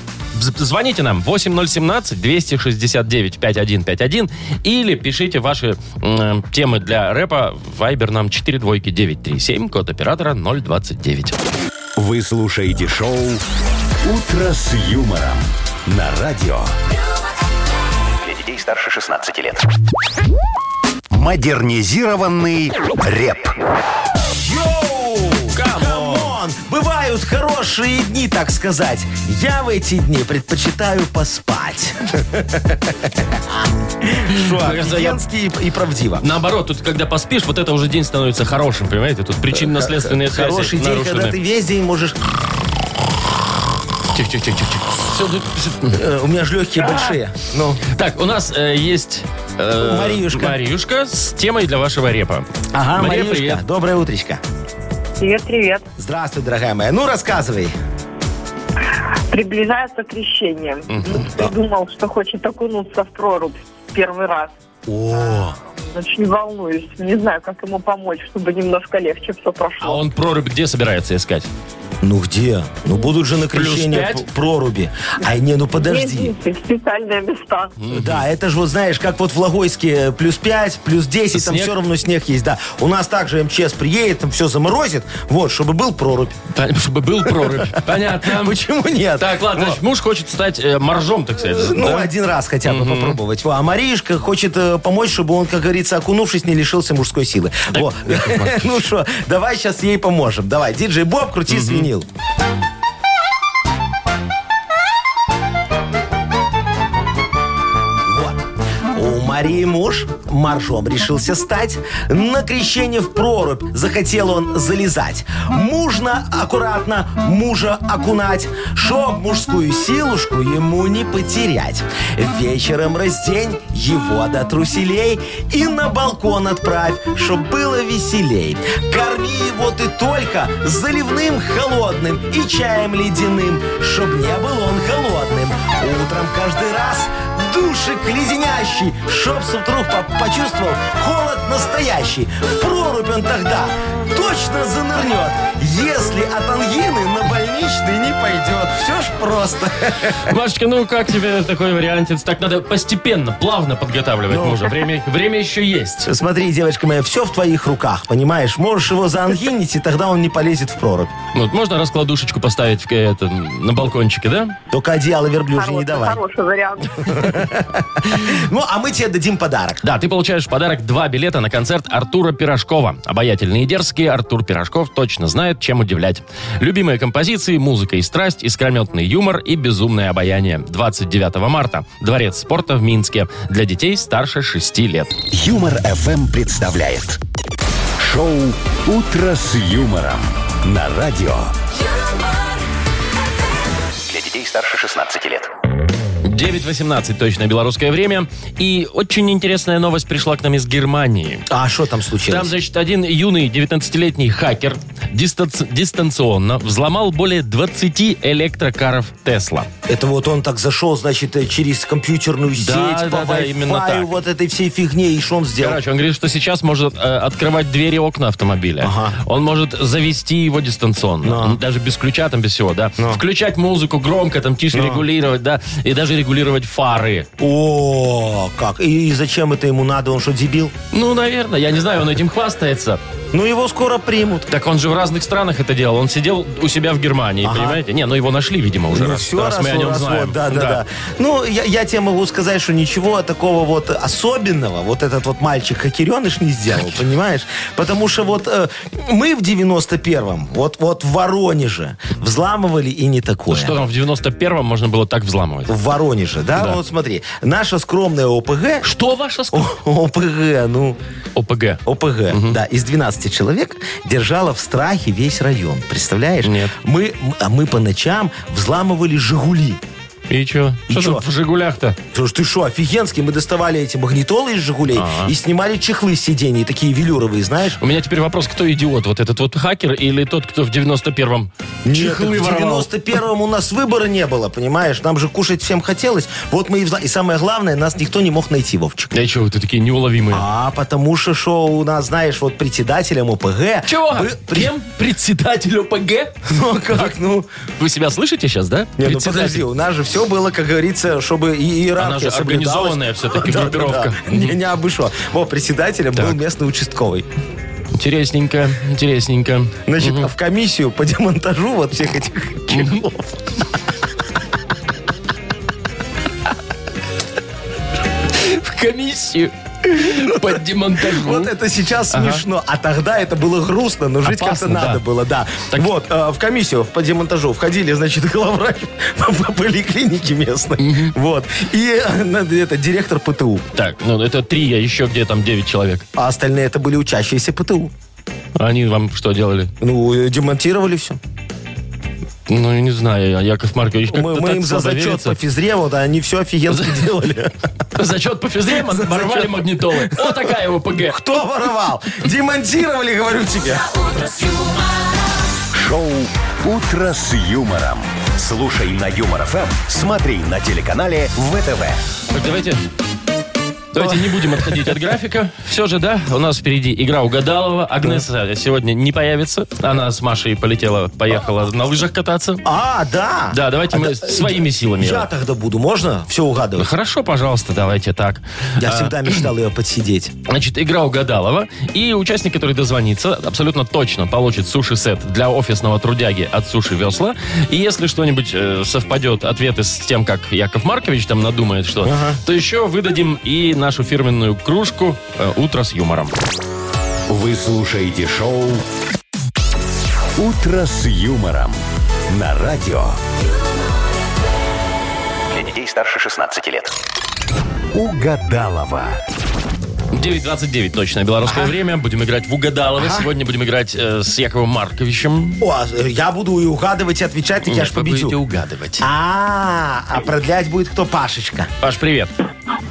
з- Звоните нам 8017-269-5151 или пишите ваши м, темы для рэпа в Viber нам 42937, код оператора 029. Вы слушаете шоу «Утро с юмором» на радио Для детей старше 16 лет. «Модернизированный реп». Йоу! Камон! Бывают хорошие дни, так сказать. Я в эти дни предпочитаю поспать. Шо, офигенски и- и правдиво. Наоборот, тут когда поспишь, вот это уже день становится хорошим, понимаете? Тут причинно-следственные связи Хороший день, когда ты весь день можешь... Э, У меня же легкие большие. Ну, ну, Так, у нас э, есть... э, Мариюшка. Мариюшка с темой для вашего репа. ага, Мария, Мариюшка, привет. доброе утречко. Привет, привет. Здравствуй, дорогая моя. Ну, рассказывай. Приближается крещение. Муж придумал, что хочет окунуться в прорубь в первый раз. О, Очень волнуюсь. Не знаю, как ему помочь, чтобы немножко легче все прошло. А он прорубь где собирается искать? Ну где? Ну будут же на крещение пять? п- проруби. Ай, не, ну подожди. Есть специальные места. Да, это же вот знаешь, как вот в Логойске э, плюс 5, плюс 10, Это там снег? все равно снег есть, да. У нас также МЧС приедет, там все заморозит, вот, чтобы был прорубь. Пон- Чтобы был прорубь. Понятно. Почему нет? Так, ладно, значит, муж хочет стать э, моржом, так сказать. Ну, да? один раз хотя бы попробовать. Во, А Маришка хочет э, помочь, чтобы он, как говорится, окунувшись, не лишился мужской силы. Во. Ну что, давай сейчас ей поможем. Давай, диджей Боб, крути свинил. Вот. У Марии муж моржом решился стать. На крещение в прорубь захотел он залезать. Мужно, аккуратно мужа окунать, чтоб мужскую силушку ему не потерять. Вечером раздень его до труселей и на балкон отправь, чтоб было веселей. Корми его ты только заливным холодным и чаем ледяным, чтоб не был он холодным. Утром каждый раз душик леденящий, чтоб с утра по- почувствовал холод настоящий. В прорубь он тогда точно занырнет, если от ангины на больничный не пойдет. Все ж просто. э. Машечка, ну как тебе такой вариантец? Так надо постепенно, плавно подготавливать Ну. мужа. Время, время еще есть. Смотри, девочка моя, все в твоих руках, понимаешь? Можешь его заангинить, и тогда он не полезет в прорубь. Ну, вот можно раскладушечку поставить в, э, это, на балкончике, да? Только одеяло верблюжье не Хороший, давай. хороший вариант. Ну, а мы тебе дадим подарок. Да, ты получаешь в подарок два билета на концерт Артура Пирожкова. Обаятельный и дерзкий Артур Пирожков точно знает, чем удивлять. Любимые композиции, музыка и страсть, искрометный юмор и безумное обаяние. 29 марта. Дворец спорта в Минске. Для детей старше 6 лет. Юмор FM представляет шоу Утро с юмором на радио. юмор, Для детей старше 16 лет. 9.18 точно белорусское время. И очень интересная новость пришла к нам из Германии. А что Там, там случилось? значит, один юный 19-летний хакер дистанци- дистанционно взломал более 20 электрокаров Тесла. Это вот он так зашел, значит, э, через компьютерную сеть, Да, по да, да, Wi-Fi, именно так. вот этой всей фигне, и что он сделал? Короче, он говорит, что сейчас может э, открывать двери и окна автомобиля. Ага. Он может завести его дистанционно. Ну. Даже без ключа, там, без всего, да. Включать музыку громко, там, тише регулировать, да. И даже регулировать фары. О, как? И, зачем это ему надо? Он что, дебил? Ну, наверное, я не знаю, он этим хвастается. Ну, его скоро примут. Так он же в разных странах это делал. Он сидел у себя в Германии, понимаете? Не, ну его нашли, видимо, уже. Ну, раз, все, раз раз, мы о вот, нем раз, знаем. вот, да, да, да, Ну, я, я тебе могу сказать, что ничего такого вот особенного вот этот вот мальчик-хакереныш не сделал, понимаешь? Потому что вот э, мы в 91-м, вот, вот в Воронеже, взламывали и не такое. Что там в 91-м можно было так взламывать? В Воронеже, да? Вот смотри, наша скромная ОПГ... Что ваша ск- О, ОПГ, ну... ОПГ? ОПГ, да, из 12 человек держала в страхе весь район. Представляешь? Нет. Мы, м- а мы по ночам взламывали «Жигули». И чё? Что чё? там в «Жигулях»-то? Потому что ты что, офигенский, мы доставали эти магнитолы из «Жигулей» и снимали чехлы с сидений, такие велюровые, знаешь? У меня теперь вопрос, кто идиот? Вот этот вот хакер или тот, кто в 91-м чехлы Нет, воровал? В 91-м у нас выбора не было, понимаешь? Нам же кушать всем хотелось. Вот мы и взла- И самое главное, нас никто не мог найти, Вовчик. Да и чё вы тут такие неуловимые? А, потому что, шо у нас, знаешь, вот председателем ОПГ... Чего? был- при- Кем? Председатель ОПГ? Ну, как, ну... Вы себя слышите сейчас, да? Не, ну Председатель. подожди, у нас же все было, как говорится, чтобы и- иерархия Она же соблюдалась. организованная всё-таки Да, да, группировка. да. Не, не абы шо. Во, председателем был местный участковый. Интересненько, интересненько. Значит, в комиссию по демонтажу вот всех этих чехлов. В комиссию под демонтажу. Вот это сейчас смешно, а тогда это было грустно, но жить как-то Опасно, надо да. было, да. Так- Вот, э, в комиссию по демонтажу входили, значит, главврач по- по поликлинике местной, вот, и э, надо- это директор ПТУ, Так, ну это три, а еще где там 9 человек. а остальные это были учащиеся ПТУ. Они вам что делали? Ну, э, демонтировали все. Ну, я не знаю, я- Яков Маркович как-то Мы, мы так им слабо за зачет верится. по физре, вот а они все офигенно делали. Зачет по физре мон- ворвали магнитолы. О, такая ОПГ. Кто воровал? Демонтировали, говорю тебе. Шоу Утро с юмором. Слушай на Юмор ФМ, смотри на телеканале ВТВ. Так, давайте Давайте не будем отходить от графика. Все же, да, у нас впереди игра угадалова. Агнеса сегодня не появится. Она с Машей полетела, поехала на лыжах кататься. А, да. Да, давайте мы своими силами. Я тогда буду, можно все угадывать? Хорошо, пожалуйста, давайте так. Я всегда мечтал ее подсидеть. Значит, игра угадалова. И участник, который дозвонится, абсолютно точно получит суши-сет для офисного трудяги от Суши Весла. И если что-нибудь э, совпадет, ответы с тем, как Яков Маркович там надумает что, то еще выдадим и нашу фирменную кружку э, «Утро с юмором». Вы слушаете шоу «Утро с юмором» на радио. Для детей старше 16 лет. Угадалова. 9.29 точное белорусское время. Будем играть в угадалово. Сегодня будем играть э, с Яковом Марковичем. О, а, э, я буду и угадывать, и отвечать, так я ж Вы будете победю. угадывать. А, а продлять будет кто? Пашечка. Паш, привет.